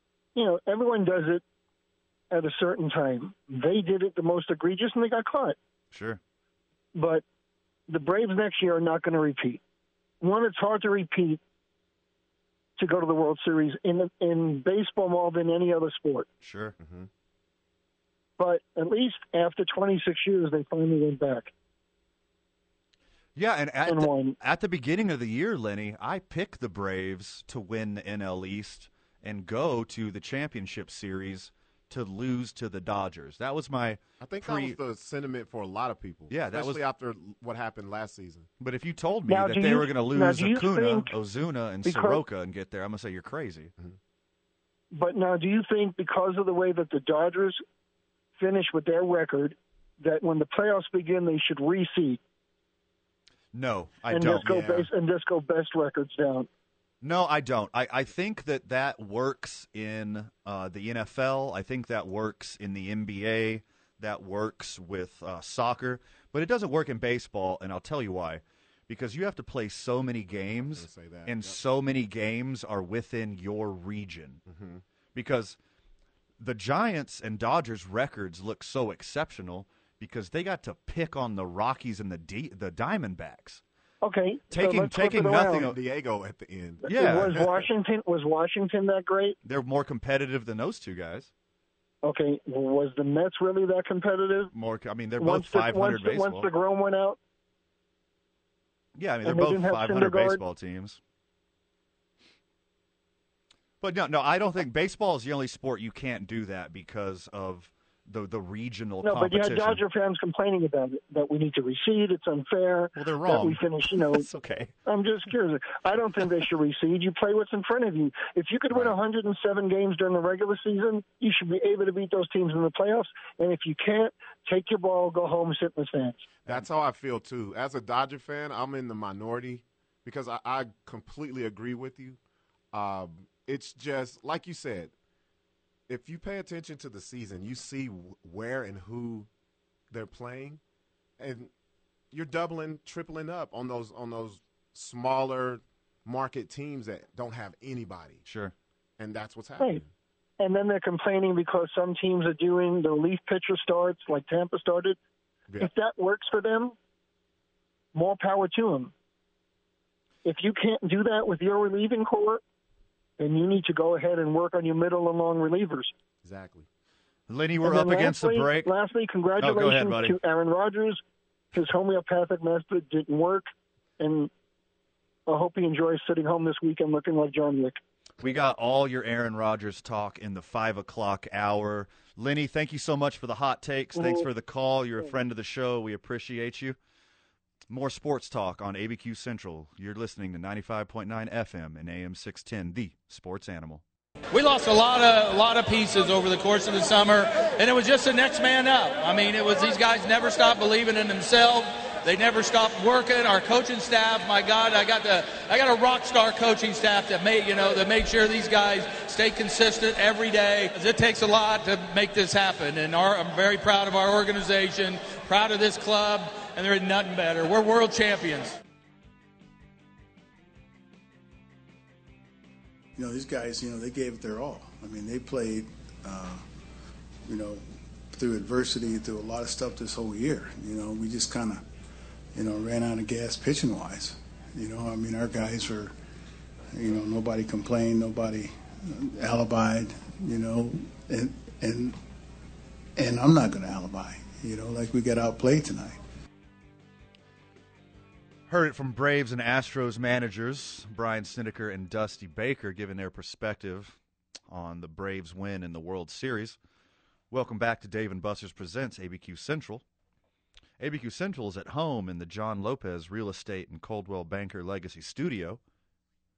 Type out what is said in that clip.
You know, everyone does it at a certain time. They did it the most egregious, and they got caught. Sure. But the Braves next year are not going to repeat. One, it's hard to repeat to go to the World Series in in baseball more than any other sport. Sure. Mm-hmm. But at least after 26 years, they finally went back. Yeah, and at And the, at the beginning of the year, Lenny, I picked the Braves to win the NL East and go to the championship series to lose to the Dodgers. That was my I think pre- that was the sentiment for a lot of people. Yeah, that was- after what happened last season. But if you told me Now, that they you- were going to lose Acuna, Ozuna, and because- Soroka and get there, I'm going to say you're crazy. Mm-hmm. But now, do you think because of the way that the Dodgers finish with their record, that when the playoffs begin, they should reseed No, I and don't. just go base and just go best records down? No, I don't. I, I think that that works in uh, the NFL. I think that works in the NBA. That works with uh, soccer, but it doesn't work in baseball, and I'll tell you why. Because you have to play so many games, gonna say that, and yep. so many games are within your region. Mm-hmm. Because the Giants and Dodgers records look so exceptional because they got to pick on the Rockies and the D- the Diamondbacks. Okay, Taking- let's taking nothing around. of- Diego at the end. Yeah. Was Washington was Washington that great? They're more competitive than those two guys. Okay, was the Mets really that competitive? More, I mean, they're once both 500 once the, baseball. once deGrom went out, yeah, I mean, they're both didn't have 500 baseball teams. But no, no, I don't think baseball is the only sport you can't do that because of the the regional no, but you had Dodger fans complaining about it that we need to reseed. It's unfair. Well, they're That wrong. we finish, you know. It's okay. I'm just curious. I don't think they should reseed. You play what's in front of you. If you could win 107 games during the regular season, you should be able to beat those teams in the playoffs. And if you can't, take your ball, go home, sit in the stands. That's how I feel too. As a Dodger fan, I'm in the minority because I, I completely agree with you. Um, it's just like you said. If you pay attention to the season, you see where and who they're playing, and you're doubling, tripling up on those on those smaller market teams that don't have anybody, Sure. and that's what's happening. Right. And then they're complaining because some teams are doing the relief pitcher starts, like Tampa started. Yeah. If that works for them, more power to them. If you can't do that with your relieving core, then you need to go ahead and work on your middle and long relievers. Exactly. Lenny, we're up then against lastly, the break. Lastly, Oh, congratulations go ahead, to Aaron Rodgers. His homeopathic method didn't work, and I hope he enjoys sitting home this weekend looking like John Wick. We got all your Aaron Rodgers talk in the five o'clock hour. Lenny, thank you so much for the hot takes. Thanks Mhm. for the call. You're a friend of the show. We appreciate you. More sports talk on ABQ Central. You're listening to 95.9 FM and AM 610, the sports animal. We lost a lot of a lot of pieces over the course of the summer, and it was just the next man up. I mean, it was these guys never stopped believing in themselves. They never stopped working. Our coaching staff, my God, I got the I got a rock star coaching staff that made you know that made sure these guys stay consistent every day. It takes a lot to make this happen, and our, I'm very proud of our organization, proud of this club, and there is nothing better. We're world champions. you know, these guys, you know, they gave it their all. I mean, they played, uh, you know, through adversity, through a lot of stuff this whole year. You know, we just kind of, you know, ran out of gas pitching wise. You know, I mean, our guys were, you know, nobody complained, nobody alibied, you know, and and and I'm not going to alibi. You know, like we got outplayed tonight. Heard it from Braves and Astros managers Brian Snitker and Dusty Baker giving their perspective on the Braves win in the World Series. Welcome back to Dave and Buster's Presents ABQ Central. ABQ Central is at home in the John Lopez Real Estate and Coldwell Banker Legacy Studio.